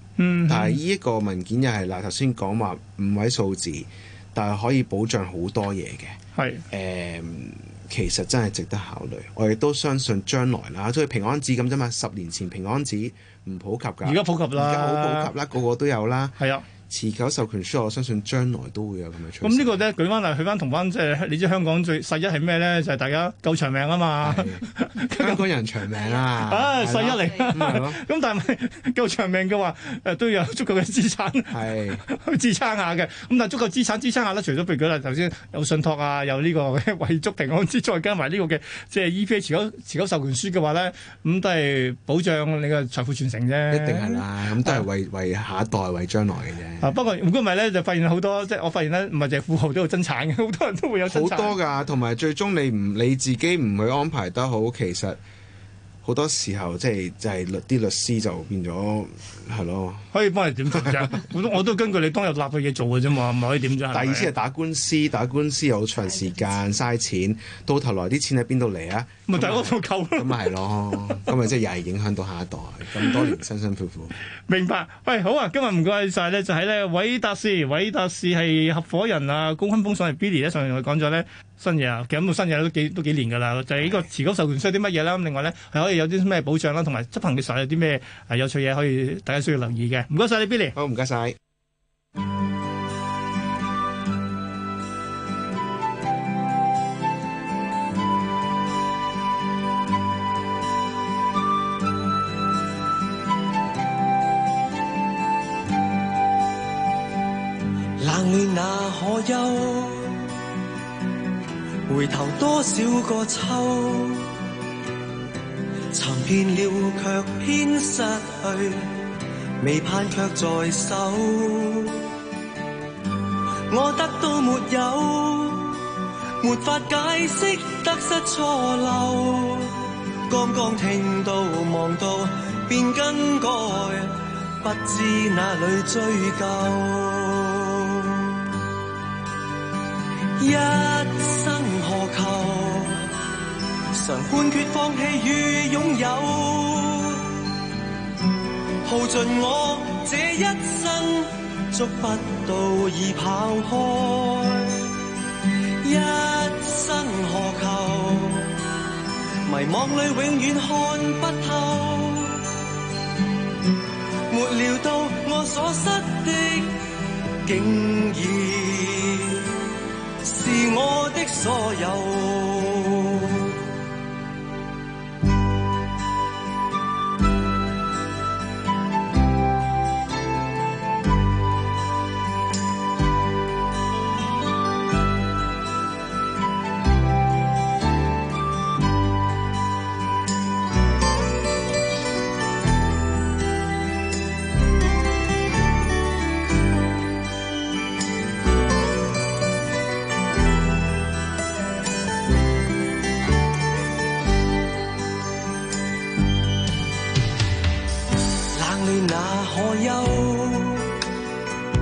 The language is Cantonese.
嗯但係呢一個文件又係嗱，頭先講話五位數字，但係可以保障好多嘢嘅。係誒、其實真係值得考慮。我亦都相信將來啦，即係平安紙咁啫嘛。十年前平安紙唔普及㗎，而家普及啦，而家好普及啦，個個都有啦。係啊。持久授權書，我相信將來都會有咁嘅趨勢。咁呢個咧，舉翻嚟，去翻同翻即係你知香港最世一係咩咧？就係、大家救長命啊嘛。係 香港人長命啦，啊，世一係啦嚟。咁咪係咯，咁但係夠長命嘅話，誒、都有足夠嘅資產係去 支撐下嘅。咁但係足夠資產支撐下咧，除咗譬如舉例頭先有信託啊，有呢個 遺囑平安之再加埋呢個嘅即係 EPA 持久持久授權書嘅話咧，咁都係保障你嘅財富傳承啫。一定係。啦，嗯咁都係為為下一代、為將來嘅啫。啊！不過如果唔係咧，就發現好多即係我發現咧，唔係淨係富豪都有爭產嘅，好多人都會有好爭產。多㗎，同埋最終你唔你自己唔去安排得好，其實好多時候即係就係律啲律師就變咗係咯。可以幫你 點做啫？我都我都根據你當日立嘅嘢做嘅啫嘛，唔係可以點啫？係第咪二先係打官司，打官司又好長時間嘥錢，到頭來啲錢喺邊度嚟啊？咪就係嗰度夠咯咁咪係咯，咁咪即係又係影響到下一代，咁多年辛辛苦苦。明白，喂，好啊！今日唔該晒咧，就喺咧韋達士，韋達士係合伙人啊，高坤峰上嚟 Billy 咧上嚟講咗咧新嘢啊，其實冇新嘢都幾都幾年㗎啦，就係、呢個持久授權需要啲乜嘢啦，咁另外咧係可以有啲咩保障啦，同埋執行嘅時候有啲咩啊有趣嘢可以大家需要留意嘅。唔該晒你 Billy。好，唔該晒。冷暖那可休？回頭多少個秋，尋遍了卻偏失去，未盼卻在手。我得到沒有，沒法解釋得失錯漏。剛剛聽到望到便更改，不知哪裏追究。一生何求？常判決放棄與擁有，耗盡我這一生，捉不到已跑開。一生何求？迷惘裏永遠看不透，沒料到我所失的，竟已。是我的所有。冷暖那可休？